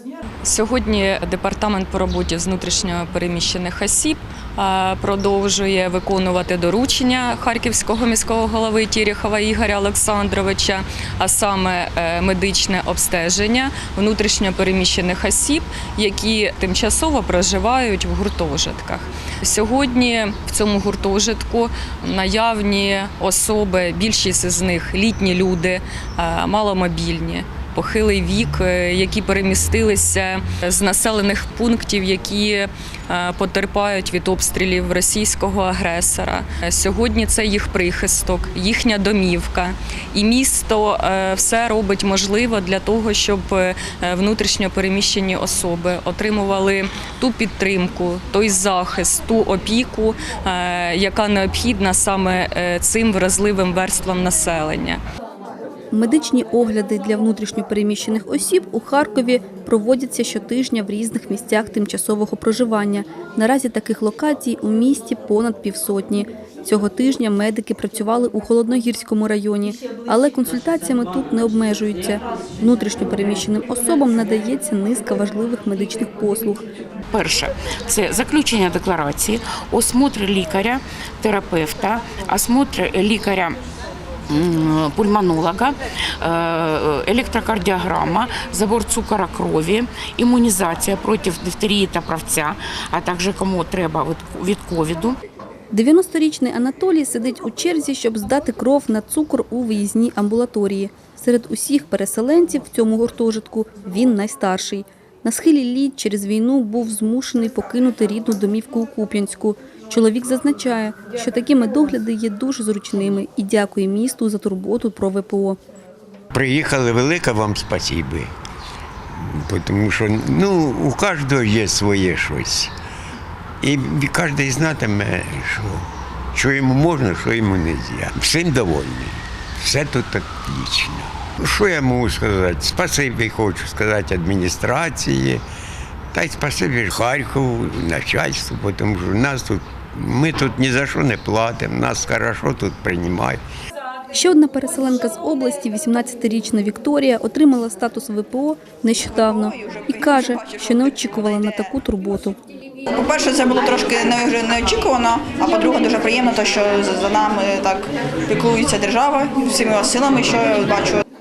Сьогодні департамент по роботі з внутрішньо переміщених осіб продовжує виконувати доручення харківського міського голови Тіріхова Ігоря Олександровича, а саме е, медичне обстеження внутрішньо переміщених осіб, які тимчасово проживають в гуртожитках. Сьогодні в цьому гуртожитку наявні особи, більшість з них літні люди, маломобільні похилий вік, е, які перемістилися з населених пунктів, які е, потерпають від обстрілів російського агресора. Сьогодні це їх прихисток, їхня домівка, і місто е, все робить можливо для того, щоб внутрішньо переміщені особи отримували ту підтримку, той захист, ту опіку, яка необхідна саме цим вразливим верствам населення. Медичні огляди для внутрішньо переміщених осіб у Харкові проводяться щотижня в різних місцях тимчасового проживання. Наразі таких локацій у місті понад півсотні. Цього тижня медики працювали у Холодногірському районі, але консультаціями тут не обмежуються. Внутрішньо переміщеним особам надається низка важливих медичних послуг. Перше це заключення декларації, осмотр лікаря, терапевта, осмотр лікаря. Пульмонолога, е, електрокардіограма, забор цукора крові, імунізація проти дифтерії та правця, а також кому треба від ковіду. 90-річний Анатолій сидить у черзі, щоб здати кров на цукор у виїзній амбулаторії. Серед усіх переселенців в цьому гуртожитку він найстарший. На схилі літ через війну був змушений покинути рідну домівку у Куп'янську. Чоловік зазначає, що такі медогляди є дуже зручними і дякує місту за турботу про ВПО. Приїхали, велике вам спасибі. Тому що ну, у кожного є своє щось. І кожен знатиме, що, що йому можна, що йому не можна. Всім довольний. Все тут отлично. Ну, Що я можу сказати? Спасибі хочу сказати адміністрації, та й спасибі Харкову, начальству, тому що нас тут, ми тут ні за що не платимо, нас хорошо тут приймають. Ще одна переселенка з області, 18-річна Вікторія, отримала статус ВПО нещодавно і каже, що не очікувала на таку турботу. По-перше, це було трошки неочікувано, а по-друге, дуже приємно, що за- за нами так піклується держава всіма силами, що я бачу.